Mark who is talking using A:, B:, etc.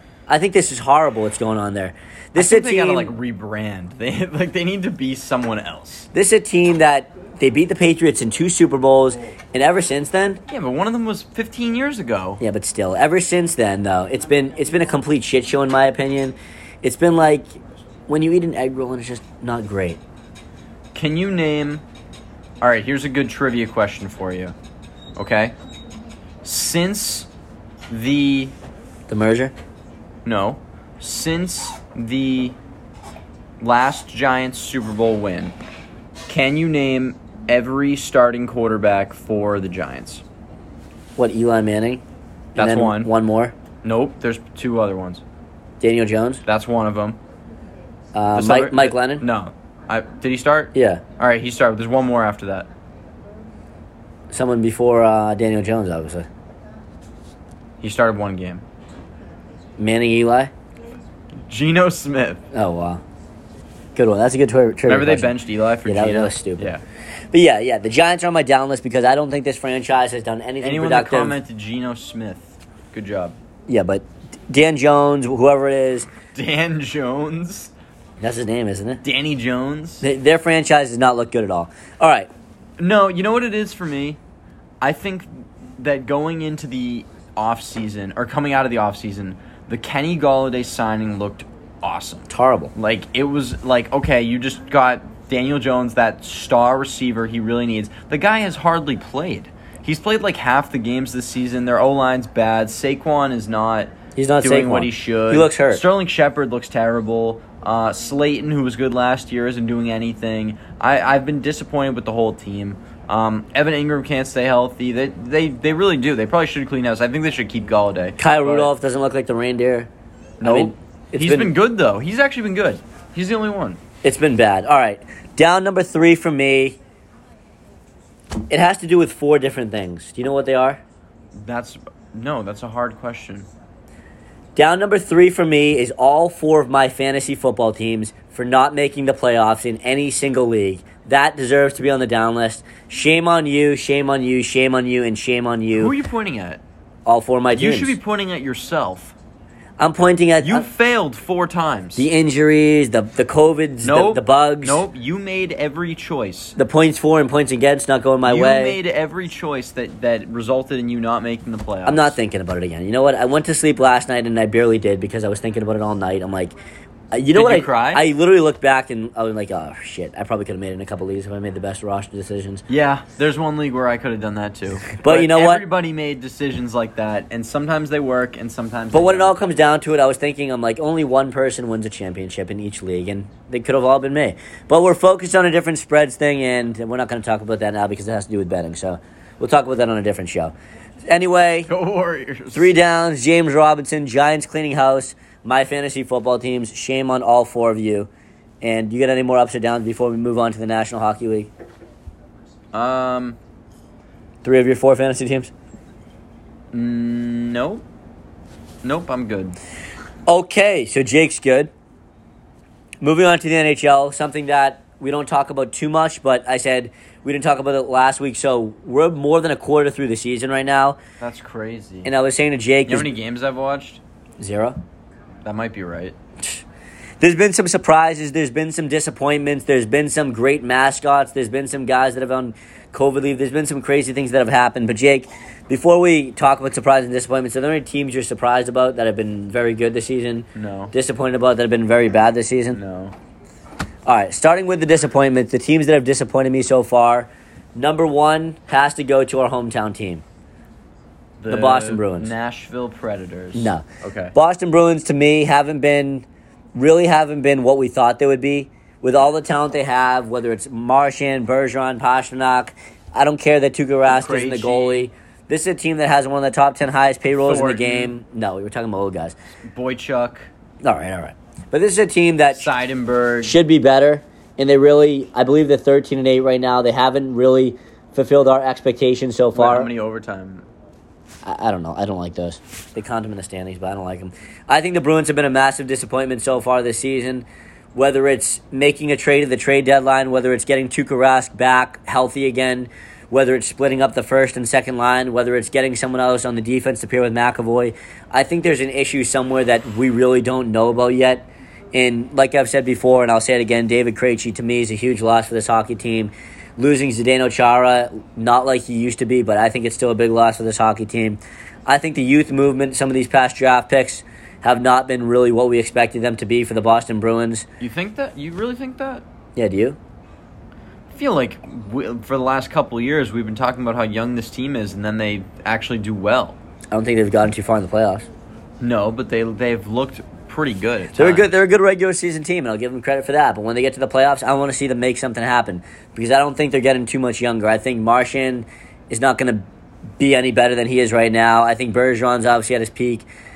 A: I think this is horrible. What's going on there? This is a
B: think they
A: team.
B: gotta like rebrand. They like they need to be someone else.
A: this is a team that they beat the Patriots in two Super Bowls, and ever since then,
B: Yeah, but one of them was 15 years ago.
A: Yeah, but still, ever since then though, it's been it's been a complete shit show in my opinion. It's been like when you eat an egg roll and it's just not great.
B: Can you name? All right, here's a good trivia question for you. Okay, since the
A: The merger?
B: no, since the last Giants Super Bowl win, can you name every starting quarterback for the Giants?
A: What Eli Manning? And
B: That's
A: then
B: one.
A: One more.
B: Nope, there's two other ones.
A: Daniel Jones.
B: That's one of them.
A: Uh, Mike Mike Lennon.
B: No, I, did he start?
A: Yeah,
B: All right, he started. There's one more after that.
A: someone before uh, Daniel Jones, obviously.
B: He started one game.
A: Manning, Eli.
B: Geno Smith.
A: Oh wow, good one. That's a good twi- trivia.
B: Remember they
A: question.
B: benched Eli for
A: Yeah, that was-
B: Geno?
A: that was stupid.
B: Yeah.
A: But yeah, yeah, the Giants are on my down list because I don't think this franchise has done anything
B: Anyone that
A: productive.
B: commented Geno Smith, good job.
A: Yeah, but Dan Jones, whoever it is,
B: Dan Jones,
A: that's his name, isn't it?
B: Danny Jones.
A: Th- Their franchise does not look good at all. All right,
B: No, you know what it is for me. I think that going into the offseason, or coming out of the offseason, the Kenny Galladay signing looked awesome.
A: it's horrible.
B: Like it was like okay, you just got Daniel Jones, that star receiver he really needs. The guy has hardly played. He's played like half the games this season. Their O line's bad. Saquon is not.
A: He's not
B: doing
A: Saquon.
B: what he should.
A: He looks hurt.
B: Sterling Shepard looks terrible. Uh, Slayton, who was good last year, isn't doing anything. I, I've been disappointed with the whole team. Um, Evan Ingram can't stay healthy. They, they they really do. They probably should clean house. I think they should keep Galladay.
A: Kyle
B: But-
A: Rudolph doesn't look like the reindeer.
B: No,
A: I
B: he's
A: mean, it's
B: been, good though. He's actually been good. He's the only one.
A: It's been bad. All right, down number three for me. It has to do with four different things. Do you know what they are?
B: That's no, that's a hard question.
A: Down number three for me is all four of my fantasy football teams for not making the playoffs in any single league. That deserves to be on the down list. Shame on you, shame on you, shame on you, and shame on you.
B: Who are you pointing at?
A: all four of my
B: You
A: teams.
B: should be pointing at yourself.
A: I'm pointing at
B: You
A: uh,
B: failed four times.
A: the injuries, the the COVIDs,
B: nope.
A: the, the bugs.
B: Nope. You made every choice.
A: the points for and points against not going my
B: you
A: way.
B: made every choice that that resulted in you not making the playoffs.
A: I'm not thinking about it again. You know what? I went to sleep last night and I barely did because I was thinking about it all night. I'm like, uh, you know
B: Did
A: what?
B: you
A: I
B: cry?
A: I literally looked back and I was like, oh shit, I probably could have made it in a couple leagues if I made the best roster decisions.
B: Yeah, there's one league where I could have done that too. but,
A: you know what?
B: Everybody made decisions like that, and sometimes they work, and sometimes.
A: But
B: they
A: when it
B: don't.
A: all comes down to it, I was thinking I'm like only one person wins a championship in each league, and they could have all been me. But we're focused on a different spreads thing, and we're not going to talk about that now because it has to do with betting. So we'll talk about that on a different show. Anyway,
B: Go Warriors.
A: Three downs, James Robinson, Giants cleaning house, my fantasy football teams. Shame on all four of you. And you got any more ups or downs before we move on to the National Hockey League?
B: Um.
A: Three of your four fantasy teams?
B: Nope. Nope. I'm good.
A: Okay, so Jake's good. Moving on to the NHL, something that we don't talk about too much, but I said we didn't talk about it last week, so we're more than a quarter through the season right now.
B: That's crazy.
A: And I was saying to Jake,
B: you know how
A: there's-
B: many games I've watched?
A: zero?
B: That might be right.
A: There's been some surprises. There's been some disappointments. There's been some great mascots. There's been some guys that have on COVID leave. There's been some crazy things that have happened. But Jake, before we talk about surprises and disappointments, are there any teams you're surprised about that have been very good this season?
B: No.
A: Disappointed about that have been very bad this season?
B: No.
A: All right, starting with the disappointments, the teams that have disappointed me so far. Number one has to go to our hometown team. The Boston Bruins.
B: Nashville Predators.
A: No.
B: Okay.
A: Boston Bruins to me haven't been really haven't been what we thought they would be. With all the talent they have, whether it's Martian, Bergeron, Pasternak, I don't care that Tuukka Rask isn't the
B: Krejci.
A: goalie. This is a team that has one of the top ten highest payrolls in the
B: Thornton.
A: game. No, we were talking about old guys.
B: Boychuk,
A: All right, all right. But this is a team that
B: Seidenberg.
A: should be better, and they really, I believe, they're thirteen and eight right now. They haven't really fulfilled our expectations so
B: Wait,
A: far.
B: How many overtime?
A: I, I don't know. I don't like those. They count them in the standings, but I don't like them. I think the Bruins have been a massive disappointment so far this season. Whether it's making a trade at the trade deadline, whether it's getting Tuukka Rask back healthy again, whether it's splitting up the first and second line, whether it's getting someone else on the defense to pair with McAvoy. I think there's an issue somewhere that we really don't know about yet. And like I've said before, and I'll say it again, David Krejci to me is a huge loss for this hockey team. Losing Zdeno Chara, not like he used to be, but I think it's still a big loss for this hockey team. I think the youth movement, some of these past draft picks, have not been really what we expected them to be for the Boston Bruins.
B: You think that? You really think that?
A: Yeah, do you?
B: I feel like we, for the last couple of years we've been talking about how young this team is, and then they actually do well.
A: I don't think they've gotten too far in the playoffs.
B: No, but they they've looked pretty good. At
A: They're a
B: times.
A: good. They're a good regular season team, and I'll give them credit for that. But when they get to the playoffs, I want to see them make something happen because I don't think they're getting too much younger. I think Martian is not going to be any better than he is right now. I think Bergeron's obviously at his peak.